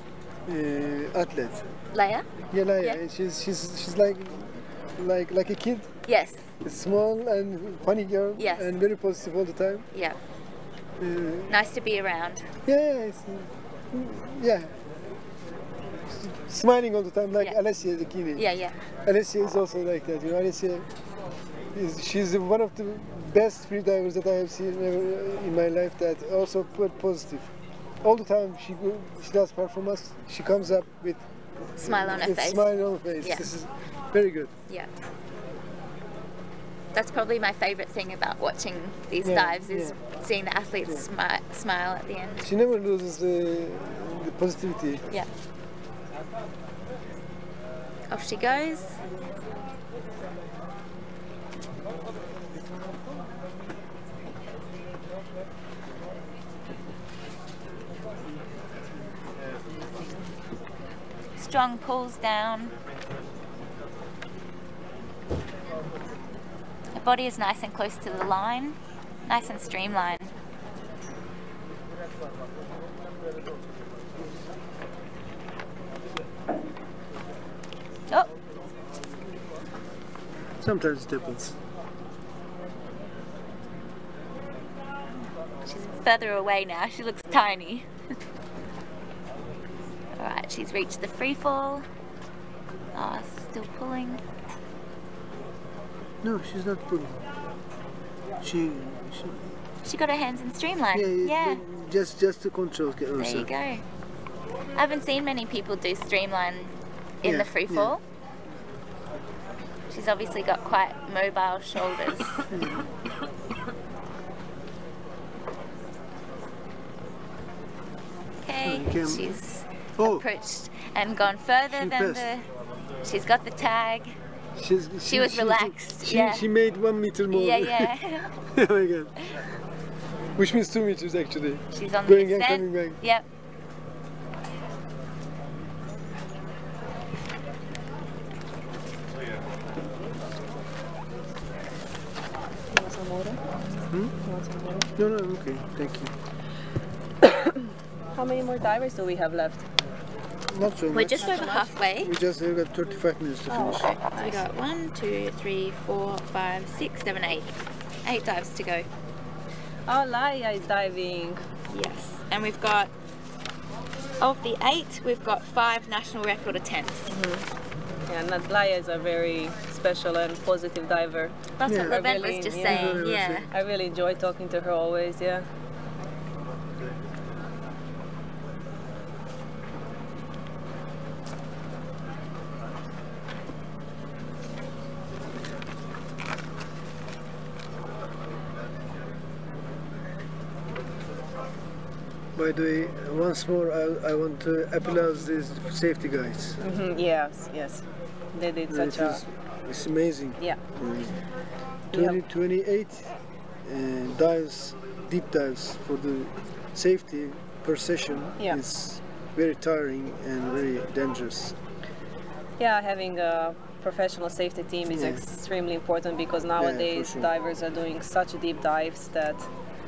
uh, athlete. Laia? Yeah, Laia. Yeah. She's she's she's like like like a kid, Yes. small and funny girl, Yes. and very positive all the time. Yeah. Uh, Nice to be around. yeah, yeah, it's, yeah. Smiling all the time, like Yeah. Alessia the kid. Yeah, yeah. Alessia is also like that. You know, Alessia is she's one of the best free divers that I have seen ever uh, in my life. That also put positive. All the time she she does performance. She comes up with Smile on her face. smile on her face. Yeah. This is very good. Yeah. That's probably my favourite thing about watching these Yeah, dives is yeah. seeing the athletes smi- smile at the end. She never loses the, the positivity. Yeah. Off she goes. Strong pulls down. The body is nice and close to the line, nice and streamlined. Oh, Sometimes it happens. Further away now. She looks tiny. Alright, she's reached the free fall. Oh, still pulling. No, she's not pulling. She, she She got her hands in streamline. yeah, Yeah, just just to control there you go. I haven't seen many people do streamline in Yeah, the free fall. yeah. She's obviously got quite mobile shoulders. okay, You can- she's Oh, approached and gone further She than passed. the. She's got the tag. she's, she, was relaxed, She, yeah. she made one meter more. Yeah, yeah. oh my god. Which means two meters actually. She's on Going the and coming back. Yep. You want some water? Hmm? You want some water? No, no, okay. Thank you. How many more divers do we have left? Not so We're much. just over halfway. We just have got 35 minutes to Oh, finish. okay. So we got one, two, three, four, five, six, seven, eight. Eight dives to go. Oh, Laia is diving. Yes. And we've got, of the eight, we've got five national record attempts. Mm-hmm. Yeah, and Laia is a very special and positive diver. That's Yeah. what Levent Really, was just yeah. saying. Yeah. I really enjoy talking to her always, yeah. By the way, once more, I, I want to applaud these safety guys. Mhm, Yes, yes. They did It such a. is- it's amazing. Yeah. Mm. 20, 28 uh, dives, deep dives for the safety per session Yeah. is very tiring and very dangerous. Yeah, having a professional safety team is Yeah. extremely important because nowadays sure. divers are doing such deep dives that